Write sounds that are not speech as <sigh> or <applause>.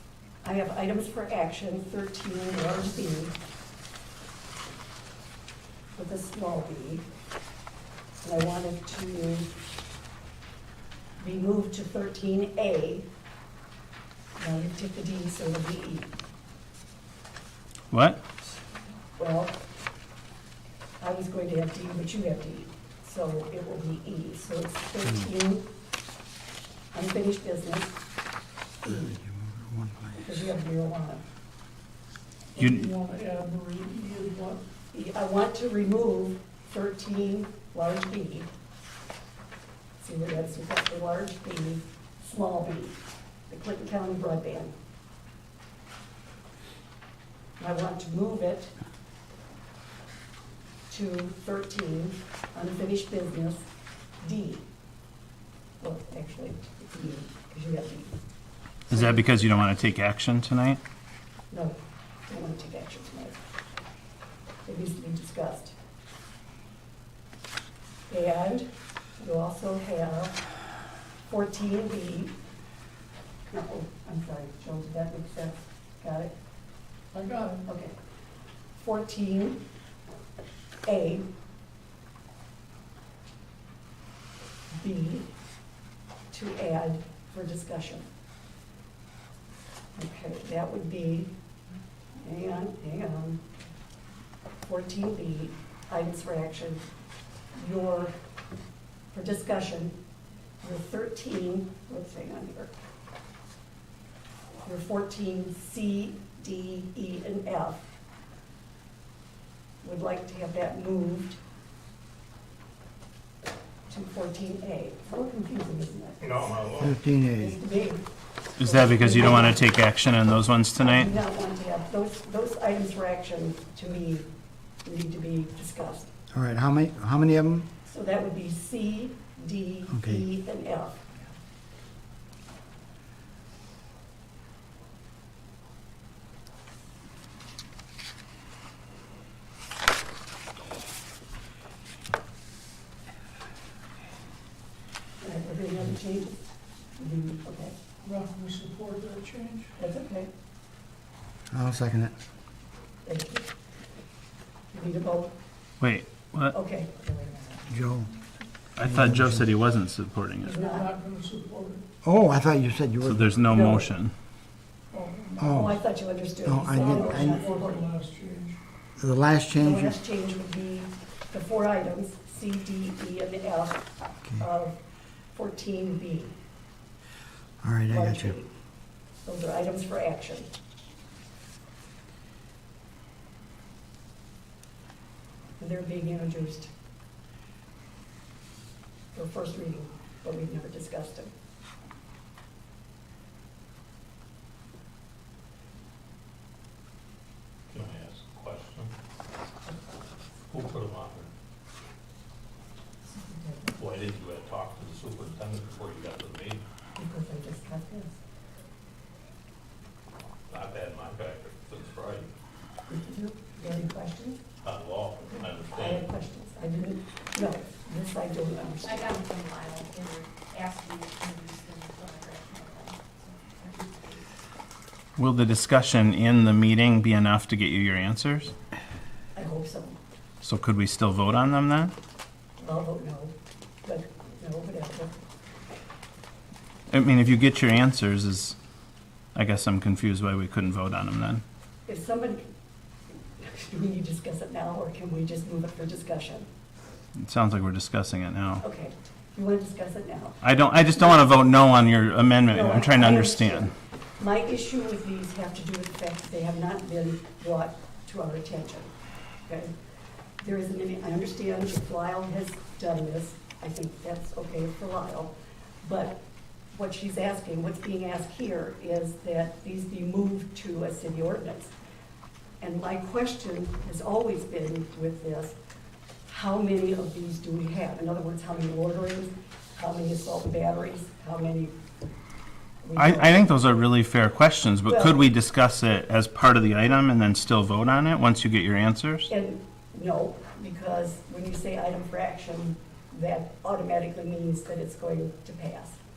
I have items for action, 13, large B, with a small b. And I wanted to be moved to 13A. Now you took the D, so it'll be E. What? Well, I was going to have D, but you have D, so it will be E. So it's 13 unfinished business, because you have marijuana. You, want to add Marie E as what? I want to remove 13 large B. See where that's, we've got the large B, small b, the Clinton County broadband. And I want to move it to 13, unfinished business, D. Well, actually, it's E, because you have D. is that because you don't want to take action tonight? No, don't want to take action tonight. It needs to be discussed. And you also have fourteen B. No, Oh, I'm sorry, Joe, did that make sense? Got it? I got it. Okay. Fourteen A. B to add for discussion. Okay, that would be, hang on, hang on. Fourteen B, items for action, your, for discussion, your thirteen, let's hang on here. Your fourteen C, D, E, and F. Would like to have that moved to fourteen A. It's a little confusing, isn't it? No, It's 15A. the big- Is that because you don't want to take action on those ones I do tonight? not want to have, those, those items for action, to me, need to be discussed. All right, how many, how many of them? So that would be C, D, E, Okay. and F. All right, are there any other changes? Mm, Okay, Ralph, we support that change? that's okay. I'll second it. Thank you. You need a vote? Wait, what? Okay. Joe. I thought Joe said he wasn't supporting Because it. we're not going to support it. Oh, I thought you said you So were, there's no No. motion. Oh, Oh, I oh, thought you understood. No, I So didn't. we're I- not Support the voting. last change. the last The change, is- last change would be the four items, C, D, E, and F of 14B. all right, I got largely. you. Those are items for action. And they're being introduced for first reading, but we've never discussed them. can I ask a question? Who put them on there? Why didn't you uh, talk to the superintendent before you got to the meeting? Because I just got this. I've had my back since Friday, Did you, you have any questions? on law, I I have understand. questions. I didn't, no, this I don't I understand. got it from Lyle, they were asking me to use them for my grant. so I just paid. Will the discussion in the meeting be enough to get you your answers? I hope so. So could we still vote on them then? I'll vote Oh, no, but, no, whatever. I mean, if you get your answers, is, I guess I'm confused why we couldn't vote on them then. If somebody, <laughs> do we need to discuss it now, or can we just move it for discussion? It sounds like we're discussing it now. Okay, you want to discuss it now? I don't, I just don't want to vote no on your amendment. I'm trying No, to I- I understand. My issue with these have to do with the fact that they have not been brought to our attention, okay? There isn't any, I understand if Lyle has done this, I think that's okay for Lyle, but what she's asking, what's being asked here is that these be moved to a city ordinance. And my question has always been with this, how many of these do we have? In other words, how many orderings, how many assault and batteries, how many? we I, don't- I think those are really fair questions, but could Well- we discuss it as part of the item and then still vote on it once you get your answers? And no, because when you say item for action, that automatically means that it's going to pass.